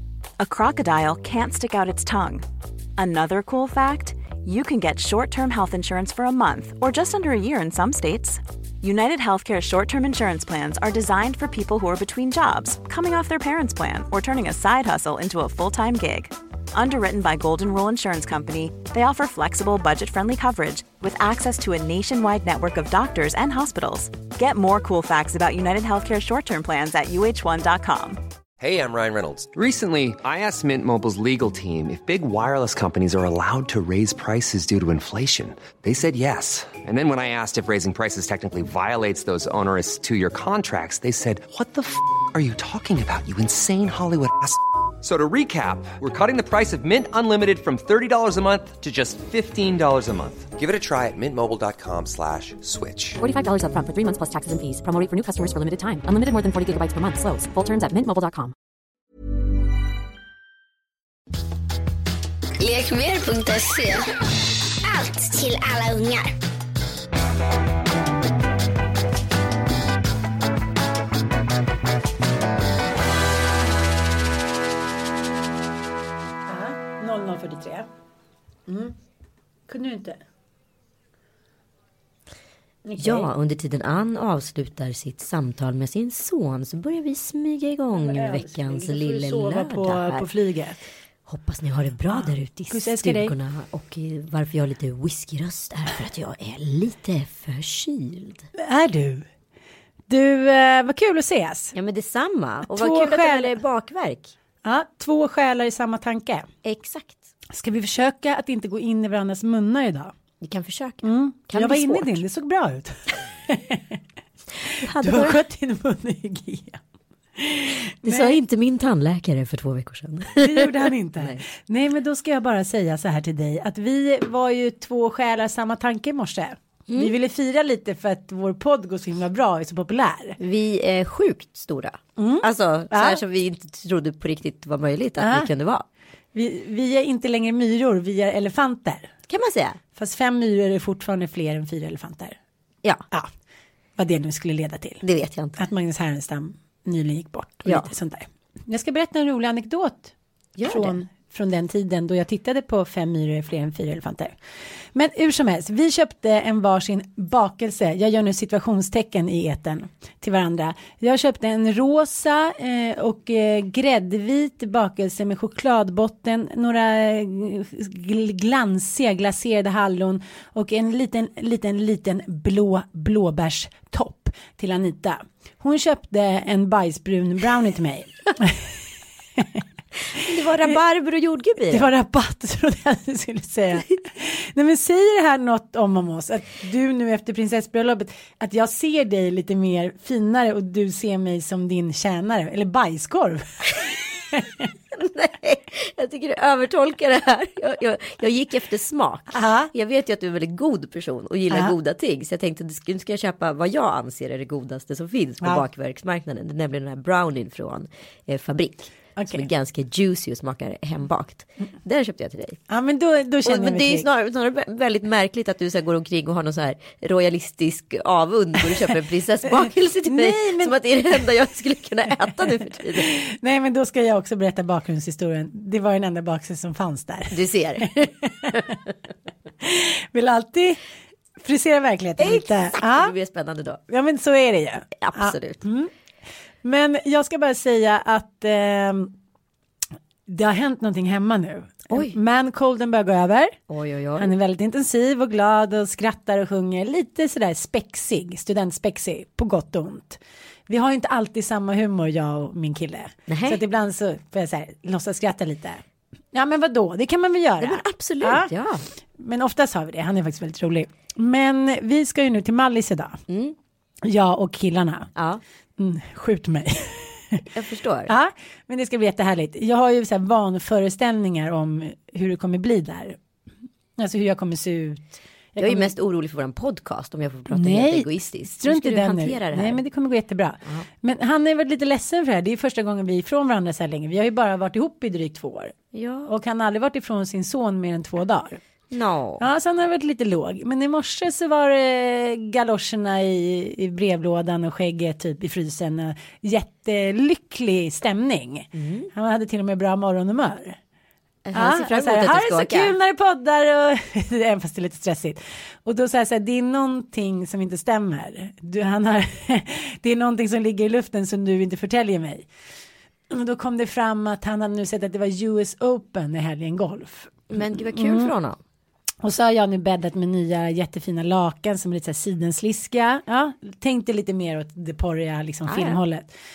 a crocodile can't stick out its tongue. Another cool fact you can get short term health insurance for a month or just under a year in some states. United Healthcare short term insurance plans are designed for people who are between jobs, coming off their parents' plan, or turning a side hustle into a full time gig. Underwritten by Golden Rule Insurance Company, they offer flexible, budget friendly coverage with access to a nationwide network of doctors and hospitals. Get more cool facts about United Healthcare short term plans at uh1.com. Hey, I'm Ryan Reynolds. Recently, I asked Mint Mobile's legal team if big wireless companies are allowed to raise prices due to inflation. They said yes. And then when I asked if raising prices technically violates those onerous two year contracts, they said, What the f are you talking about, you insane Hollywood ass? F- So to recap, we're cutting the price of Mint Unlimited from $30 a month to just $15 a month. Give it a try at mintmobile.com slash switch. $45 upfront for three months plus taxes and fees. Promo rate for new customers for limited time. Unlimited more than 40 gigabytes per month. Slows. Full terms at mintmobile.com. Lekmer.se Allt till alla ungar. Ja, 0043. Mm. Kunde du inte? Okej. Ja, under tiden Ann avslutar sitt samtal med sin son så börjar vi smyga igång veckans du lille lördag på, här. på flyget. Hoppas ni har det bra där ute i Puss, älskar dig. stugorna. Och varför jag har lite whiskyröst är för att jag är lite förkyld. Är du? Du, eh, vad kul att ses. Ja men detsamma. Och Två vad kul att själ- det är bakverk. Ja, två själar i samma tanke. Exakt. Ska vi försöka att inte gå in i varandras munnar idag? Vi kan försöka. Mm. Kan jag var inne i din, det såg bra ut. Du har skött din munhygien. Det sa inte min tandläkare för två veckor sedan. Det gjorde han inte. Nej. Nej. men då ska jag bara säga så här till dig att vi var ju två själar samma tanke i morse. Mm. Vi ville fira lite för att vår podd går så himla bra och är så populär. Vi är sjukt stora. Alltså så Ja. här som vi inte trodde på riktigt var möjligt att Ja. vi kunde vara. Vi, vi är inte längre myror, vi är elefanter. Kan man säga. Fast fem myror är fortfarande fler än fyra elefanter. Ja, Ja, vad det nu skulle leda till. det vet jag inte. Att Magnus Härenstam nyligen gick bort. Och Ja. lite sånt där. Jag ska berätta en rolig anekdot. Gör från, det från den tiden då jag tittade på fem myror är fler än fyra elefanter. Men hur som helst, vi köpte en varsin bakelse. Jag gör nu situationstecken i eten till varandra. Jag köpte en rosa eh, och eh, gräddvit bakelse med chokladbotten, några gl- glansiga glaserade hallon och en liten, liten, liten blå blåbärstopp till Anita. Hon köpte en bajsbrun brownie till mig. Det var rabarber och jordgubb i Det var rabatt trodde jag att du skulle säga. Nej men säger det här något om, om oss? Att du nu efter prinsessbröllopet, att jag ser dig lite mer finare och du ser mig som din tjänare, eller bajskorv. Nej, jag tycker du övertolkar det här. Jag, jag, jag gick efter smak. Aha. Jag vet ju att du är en väldigt god person och gillar Aha. goda ting. Så jag tänkte att nu ska jag köpa vad jag anser är det godaste som finns på Ja. bakverksmarknaden. Nämligen den här brownien från eh, Fabrik. Som Okej. är ganska juicy och smakar hembakt. Den köpte jag till dig. Ja men då, då Och, känner jag men det är snarare, snarare väldigt märkligt att du så här går omkring och har någon så här royalistisk avund och du köper en prinsessbakelse till mig. Nej, men- Som att det är det enda jag skulle kunna äta nu för tiden. Nej men då ska jag också berätta bakgrundshistorien. Det var den enda bakelse som fanns där. Du ser. Vill alltid frisera verkligheten lite. Exakt, Ja. det blir spännande då. ja men så är det ju. Absolut. Men jag ska bara säga att ehm, det har hänt någonting hemma nu. Oj. Mancolden börjar gå över. Oj, oj. Han är väldigt intensiv och glad och skrattar och sjunger. Lite sådär spexig, studentspexig, på gott och ont. Vi har ju inte alltid samma humor jag och min kille. Nähä. Så att ibland så får jag så här, låtsas skratta lite. Ja men vad då? det kan man väl göra. Nej, men absolut, ja. Men oftast har vi det, han är faktiskt väldigt rolig. Men vi ska ju nu till Mallis idag. Jag och killarna. Ja, Mm, skjut mig. jag förstår. Ja, men det ska bli jättehärligt. Jag har ju så här vanföreställningar om hur det kommer bli där. Alltså hur jag kommer se ut. Jag är ju kommer- mest orolig för våran podcast om jag får prata Nej, helt egoistiskt. Hur Strunt ska i den nu. hantera det här? Nej, men det kommer gå jättebra. Men han har varit lite ledsen för det här. Det är första gången vi är ifrån varandra så här länge. Vi har ju bara varit ihop i drygt två år. Ja, Och han har aldrig varit ifrån sin son mer än två dagar. No. Ja, så han har varit lite låg. Men i morse så var det galoscherna i, i brevlådan och skägget typ i frysen. Jättelycklig stämning. Han hade till och med bra morgonhumör. Han ser fram så emot att är du så ska åka. kul när det poddar och även fast det är lite stressigt. Och då säger jag så här, det är någonting som inte stämmer. Du, han har, det är någonting som ligger i luften som du inte förtäljer mig. Och då kom det fram att han hade nu sett att det var US Open i helgen golf. Men gud vad kul Mm. för honom. Och så har jag nu bäddat med nya jättefina lakan som är lite så här sidensliska. Ja, tänkte lite mer åt det porriga liksom Ah, ja. filmhållet.